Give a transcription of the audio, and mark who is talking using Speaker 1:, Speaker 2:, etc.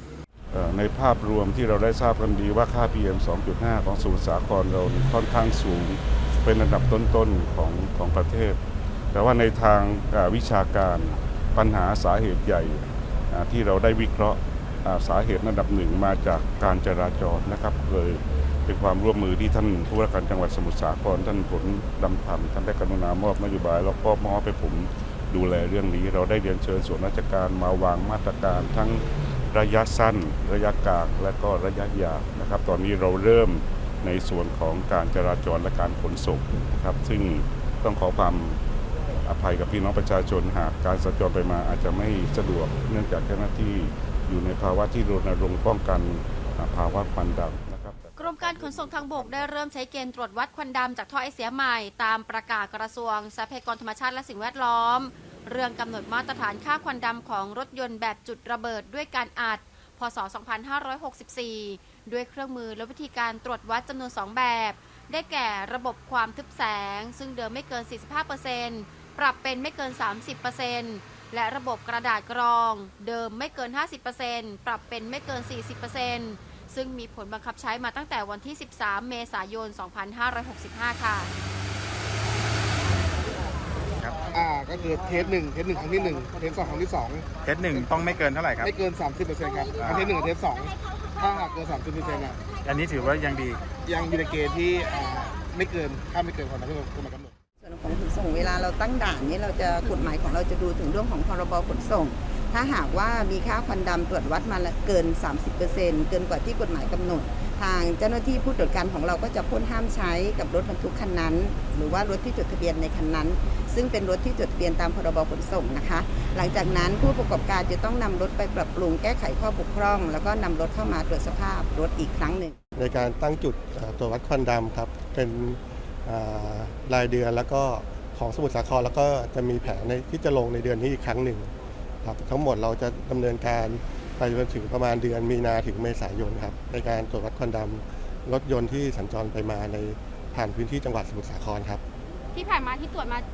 Speaker 1: ในภาพรวมที่เราได้ทราบกันดีว่าค่า PM 2.5 ของสมุทรสาครเราค่อนข้างสูง เป็นอันดับต้นๆของของประเทศ แต่ว่าในทางวิชาการปัญหาสาเหตุใหญ่ที่เราได้วิเคราะห์สาเหตุอันดับหนึ่งมาจากการจราจรนะครับเลยเป็นความร่วมมือที่ท่านผู้ว่าการจังหวัดสมุทรสาครท่านผลดำธรรมท่านได้กรุณามอบนโยบาย แล้วก็มอบให้ผมดูแลเรื่องนี้ เราได้เรียนเชิญส่วนราชการมาวางมาตรการทั้งระยะสั้น ระยะกลางและก็ระยะยาวนะครับ ตอนนี้เราเริ่ม ในส่วนของการจราจรและการขนส่งนะครับ ซึ่งต้องขอความอภัยกับพี่น้องประชาชนหากการสัญจรไปมาอาจจะไม่สะดวก เนื่องจากเจ้าหน้าที่อยู่ในภาวะที่รณรงค์ป้องกันภาวะควันดำนะครับ
Speaker 2: กรมการขนส่งทางบกได้เริ่มใช้เกณฑ์ตรวจวัดควันดำจากท่อไอเสียใหม่ ตามประกาศกระทรวงทรัพยากรธรรมชาติและสิ่งแวดล้อม เรื่องกำหนดมาตรฐานค่าควันดำของรถยนต์แบบจุดระเบิดด้วยการอัด พศ 2564 ด้วยเครื่องมือและวิธีการตรวจวัดจำนวน 2 แบบ ได้แก่ระบบความทึบแสง ซึ่งเดิมไม่เกิน 45%ปรับเป็นไม่เกิน 30%และระบบกระดาษกรอง เดิมไม่เกิน 50%ปรับเป็นไม่เกิน 40%ซึ่งมีผลบังคับใช้มาตั้งแต่วันที่ 13 เมษายน 2565 ค่ะ
Speaker 3: อ่าก็คือเทสหนึ่งเทสหนึ่งครั้งที่หนึ่งเทสสองครั้งที่สอง
Speaker 4: เทสหนึ่งต้องไม่เกินเท่าไหร่ครับ
Speaker 3: ไม่เกิน 30เปอร์เซ็นต์ครับครั้งที่หนึ่งกับเทสสอง ถ้าหากเกิน30เปอร์เซ็นต์อะ
Speaker 4: อันนี้ถือว่ายังดี
Speaker 3: ยังอยู่ในเกณฑ์ที่อ่าไม่เกินถ้าไม่เกินความที่กฎหมายกำหนด
Speaker 5: ส่วนของขนส่งเวลาเราตั้งด่านนี้เราจะกฎหมายของเราจะดูถึงเรื่องของพรบขนส่ง ถ้าหากว่ามีค่าควันดำตรวจวัดมาละเกิน 30%เกินกว่าที่กฎหมายกำหนด ทางเจ้าหน้าที่ผู้ตรวจการของเราก็จะพ่นห้ามใช้กับรถบรรทุกคันนั้น หรือว่ารถที่จดทะเบียนในคันนั้น ซึ่งเป็นรถที่จดทะเบียนตามพรบขนส่งนะคะ หลังจากนั้นผู้ประกอบการจะต้องนำรถไปปรับปรุงแก้ไขข้อบกพร่อง แล้วก็นำรถเข้ามาตรวจสภาพรถอีกครั้งหนึ่ง
Speaker 6: ในการตั้งจุดตรวจวัดควันดำครับเป็นรายเดือนแล้วก็ของสมุทรสาครแล้วก็จะมีแผนที่จะลงในเดือนนี้อีกครั้งหนึ่งครับทั้งหมดเราจะดำเนินการ จนถึงประมาณเดือนมีนาถึงเมษายนครับในการตรวจวัดควันดำรถยนต์ที่สัญจรไปมาในผ่านพื้นที่จังหวัดสมุทรสาครครับ
Speaker 2: ที่ผ่านมาที่ตรวจมา